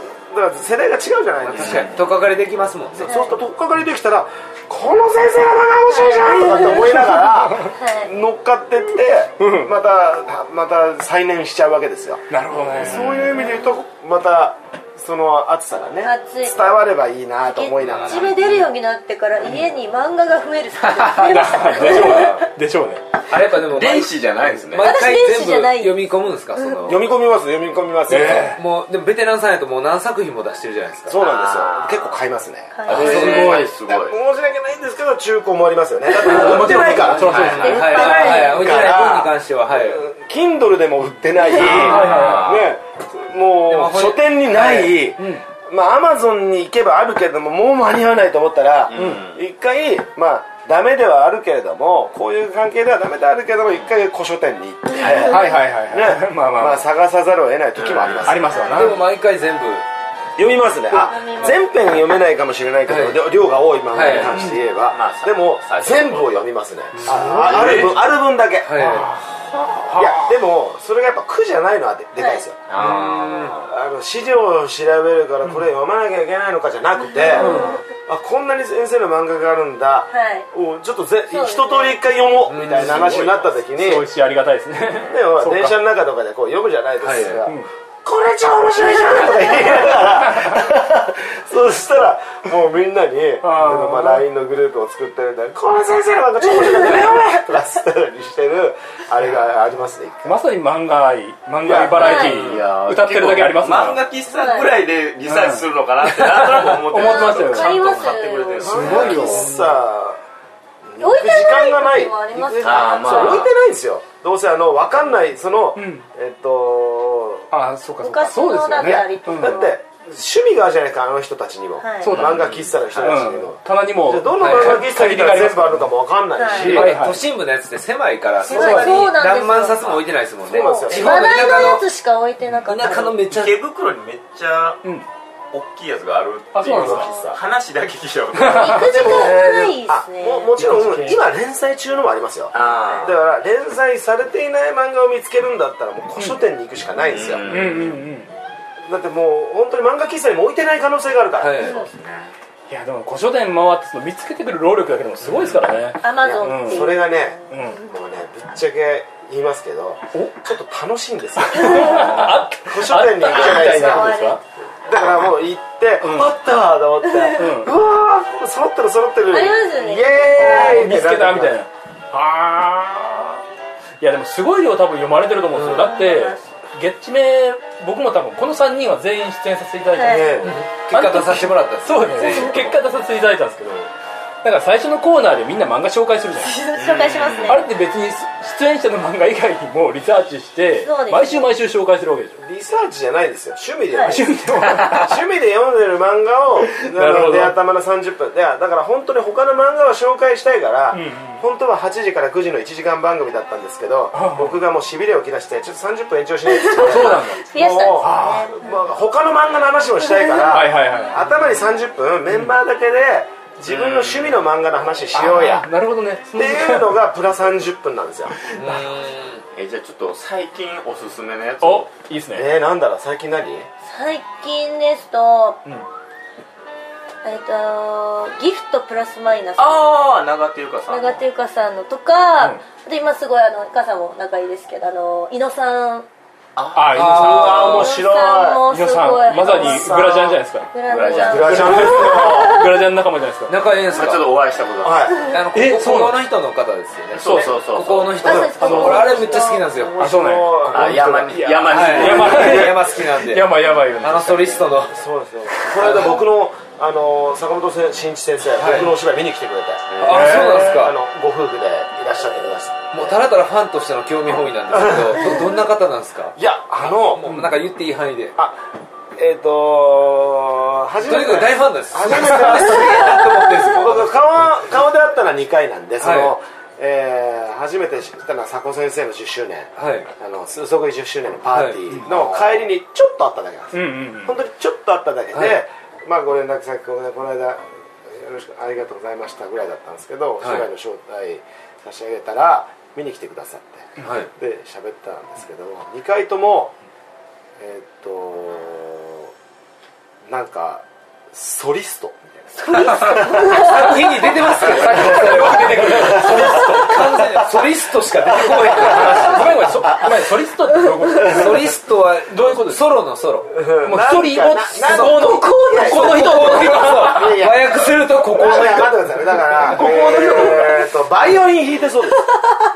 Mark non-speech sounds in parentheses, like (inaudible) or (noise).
だから世代が違うじゃないです確かかにとっかかりできますもんねそうすると取っかかりできたら「この先生の名前欲しいじゃん!」とかって思いながら乗っかってってまたまた再燃しちゃうわけですよなるほどねそういう意味で言うとまたその暑さがね暑い伝わればいいなと思いながら一目出るようになってから家に漫画が増えるそうです増えましたねでしょうねでしょうねあれやっぱでも毎電子じゃないですね毎回私電全子部じゃない読み込むんですかその読み込みます読み込みますよえもうでもベテランさんやともう何作品も出してるじゃないですかそうなんですよ結構買いますねはいあすごいすごい申し訳ないんですけど中古もありますよねだって売ってないからそりゃそうですはいねはいはいはい売ってない分に関してははい Kindle でも売ってないねでももうほん書店にない、まあ Amazon に行けばあるけれどももう間に合わないと思ったら、一回まあダメではあるけれどもこういう関係ではダメではあるけれども一回古書店に行って、ねはいはいはいはい (laughs) まあまあまあ探さざるを得ない時もあります、ありますわなでも毎回全部読みますねあ全編読めないかもしれないけど、はい量量が多い漫画に関して言えば、まあでも最初の全部を読みますねああある分ある分だけ、はいやでもそれがやっぱ苦じゃないのはででかいですよ、ああの資料を調べるからこれ読まなきゃいけないのかじゃなくて、あこんなに先生の漫画があるんだ、はいおちょっとぜ、そうです一ね通り一回読もうみたいな話になった時に、そうしありがたいですねでほらそうか電車の中とかでこう読むじゃないですか、はこれ超面白いじゃんとか言いながら (laughs) そうしたらもうみんなあにーあのまあ LINE のグループを作ってるんだこの先生の漫画超面白いんだよね (laughs) とかそういうふうにしてるあれがありますねまさに漫画愛漫画愛バラエティーいやーー歌ってるだけあります漫ね画喫茶ぐらいでリサーチするのかなってなんとなく思って思ってましたよちゃんと買ってくれてるすごいよさ置いてない時間がない時もありますねあーまそう置いてないんですよどうせあの分かんないその、えっとあそうかそうか昔そうでのすだよったねりとかだって趣味があるじゃないですかあの人たちにも、はいそうだ漫画喫茶の人たちにも、棚にもじゃあどの漫画喫茶に行ったら全部あるのかもわかんないし、ははいはい都心部のやつって狭いからそん狭いなにそうなんですよ何万冊も置いてないですもんねそうなんです地よ方話の題のや田つしか置いてなか舎ったの田舎のめっちゃ池袋にめっちゃん大きいやつがあるあっていそううのなんですはか話だけ聞いたことあ行くる時間がないであすねももちろん今連載中のもありますよだかあーら連載されていない漫画を見つけるんだったらもう古書店に行くしかないですよ、うんうんうんうんだってもう本当に漫画喫茶にも置いてない可能性があるから、はいいやでも古書店回ってその見つけてくる労力だけでもすごいですからねアマゾンっていうそれがねうんもうねぶっちゃけ言いますけどちょっと楽しいんですよ (laughs) あった古書店に行くじゃないですあったかみたいなことだからもう行ってん「あった!」と思って「うわー揃ってる揃ってる」ありますよねイエーイ!」ですか見つけたみたいななあーいやでもすごい量多分読まれてると思うんですよだってゲッチ名僕も多分この3人は全員出演させていただいたんですけどはい結果出させてもらったんですそうですね結果出させていただいたんですけどだから最初のコーナーでみんな漫画紹介するじゃない紹介しますねあれって別に出演者の漫画以外にもリサーチしてそうです毎週毎週紹介するわけでしょリサーチじゃないですよ趣味で、は (laughs) い趣味で趣味で読んでる漫 (laughs) 画をなるほど出頭の30分いやだから本当に他の漫画は紹介したいから、んうん本当は8時から9時の1時間番組だったんですけどあ僕がもうしびれを切らしてちょっと30分延長しないで (laughs) すそうなんだ増やしたんですねまあ、他の漫画の話もしたいからはいはいはい頭に30分メンバーだけで自分の趣味の漫画の話しようやあなるほどねそっての時いう間のがプラ30分なんで (laughs) すよえじゃあちょっと最近おすすめのやつおをいいですねえー、なんだろう最近何最近ですと、うんえっとギフトプラスマイナスああ長手ゆかさん長手ゆかさんのとか、で今すごいあのゆかさんも仲いいですけどあの井野さんあいいあー面井野さん白もですねす皆さごいんまさにグラジャンじゃないですかグラグラジャンいグラジャン (laughs) ですよグラジャン仲間じゃないですか仲いいんですちょかっとお会いしたことあるはあのえここそうこなのこの人の方ですよねそうそうそうここの人あそうですあの俺あれめっちゃ好きなんですよいあそうなんや面白いあ山に山にはい山山好きなんでやばいやばいよねあのソリストのそうですよこの間僕のあの坂本せん新一先生、僕のお芝居見に来てくれてあそうなんですあかのご夫婦でいらっしゃってくださもうたらたらファンとしての興味本位なんですけどどどんな方なんですかいいやあのもうなんか言っていい範囲であえっ、と初とめにてかく大ファンです初めてすげえなと思ってるんですよ僕顔顔で会ったのは2回なんでその、はいえー初めて知ったのは佐古先生の10周年はいあの嘘食い10周年のパーティーの帰りにちょっと会っただけなんですうんうんうん本当にちょっとあっただけで、はいまあご連絡先このこの間よろしくありがとうございましたぐらいだったんですけど、お芝居の招待差し上げたら見に来てくださって、はいで喋ったんですけども2回ともえーっとなんかソリストみたいな作品に出てますけどさっきのよく出てくる完全にソリストしか出てこないごめんごめんそごめんソリストってどういうことソリストはどういうことソロのソロ (laughs) もう一人をなんかな都合のここだよこの人このの人そういやいや和訳するとここいやいや待ってくださいだからえーっとバイオリン弾いてそうです